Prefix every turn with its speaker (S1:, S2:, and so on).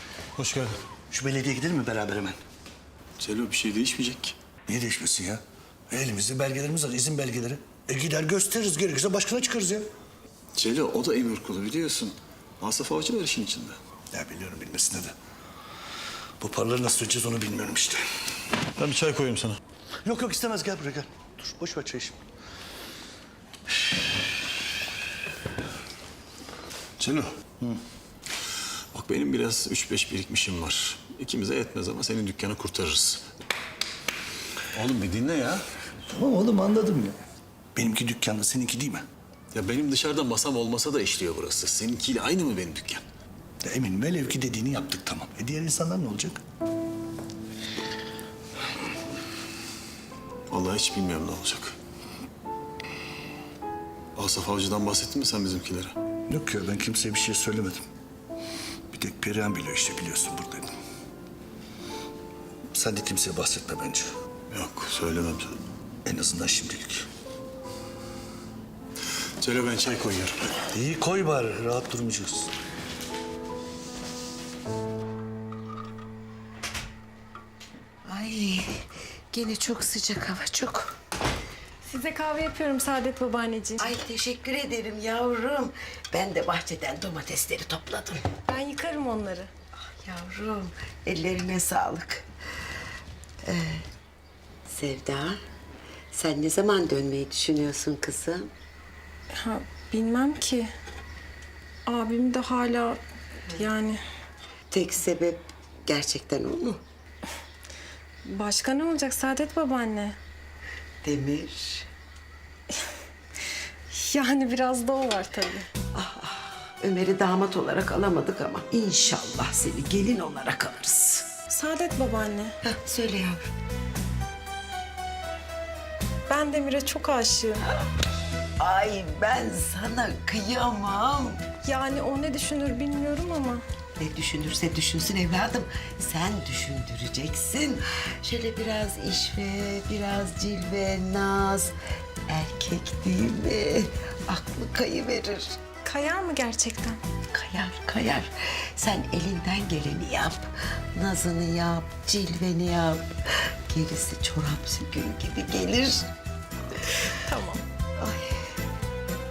S1: Hoş geldin.
S2: Şu belediye gidelim mi beraber hemen?
S1: Celo bir şey değişmeyecek ki.
S2: Niye değişmesin ya? Elimizde belgelerimiz var, izin belgeleri. E gider gösteririz, gerekirse başkana çıkarız ya.
S1: Celo o da emir kulu biliyorsun. Asaf Avcı var işin içinde.
S2: Ya biliyorum bilmesine de. Bu paraları nasıl ödeyeceğiz onu bilmiyorum işte.
S1: Ben bir çay koyayım sana.
S2: Yok yok istemez gel buraya gel. Dur boş ver çay şimdi.
S1: Celo. Bak benim biraz üç beş birikmişim var. İkimize yetmez ama senin dükkanı kurtarırız. Oğlum bir dinle ya.
S2: Tamam oğlum anladım ya. Benimki dükkanda seninki değil mi?
S1: Ya benim dışarıda masam olmasa da işliyor burası. Seninkiyle aynı mı benim dükkan?
S2: Ya eminim velev ki dediğini yaptık tamam. E diğer insanlar ne olacak?
S1: Vallahi hiç bilmiyorum ne olacak. Asaf Avcı'dan bahsettin mi sen bizimkilere?
S2: Yok ya ben kimseye bir şey söylemedim. Bir tek Perihan biliyor işte biliyorsun buradaydım. Sen de kimseye bahsetme bence.
S1: Yok söylemem canım.
S2: En azından şimdilik.
S1: Celo ben çay koyuyorum.
S2: İyi koy bari rahat durmayacağız.
S3: Ay gene çok sıcak hava çok.
S4: Size kahve yapıyorum Saadet babaanneciğim.
S3: Ay teşekkür ederim yavrum. Ben de bahçeden domatesleri topladım.
S4: Ben yıkarım onları.
S3: Yavrum ellerine sağlık. Ee, Sevda sen ne zaman dönmeyi düşünüyorsun kızım?
S4: Ha, bilmem ki. Abim de hala yani
S3: Tek sebep gerçekten o mu?
S4: başka ne olacak Saadet babaanne?
S3: Demir.
S4: Yani biraz da o var tabii.
S3: Ömer'i damat olarak alamadık ama inşallah seni gelin olarak alırız.
S4: Saadet babaanne,
S3: Heh, söyle yavrum.
S4: ben Demir'e çok aşığım.
S3: Ay ben sana kıyamam.
S4: Yani o ne düşünür bilmiyorum ama
S3: Ne düşünürse düşünsün evladım. Sen düşündüreceksin. Şöyle biraz işve, biraz cilve, naz. Erkek değil mi? Aklı kayıverir.
S4: kayar mı gerçekten?
S3: Kayar, kayar. Sen elinden geleni yap. Nazını yap, cilveni yap. Gerisi çorap söküğü gibi gelir.
S4: Tamam.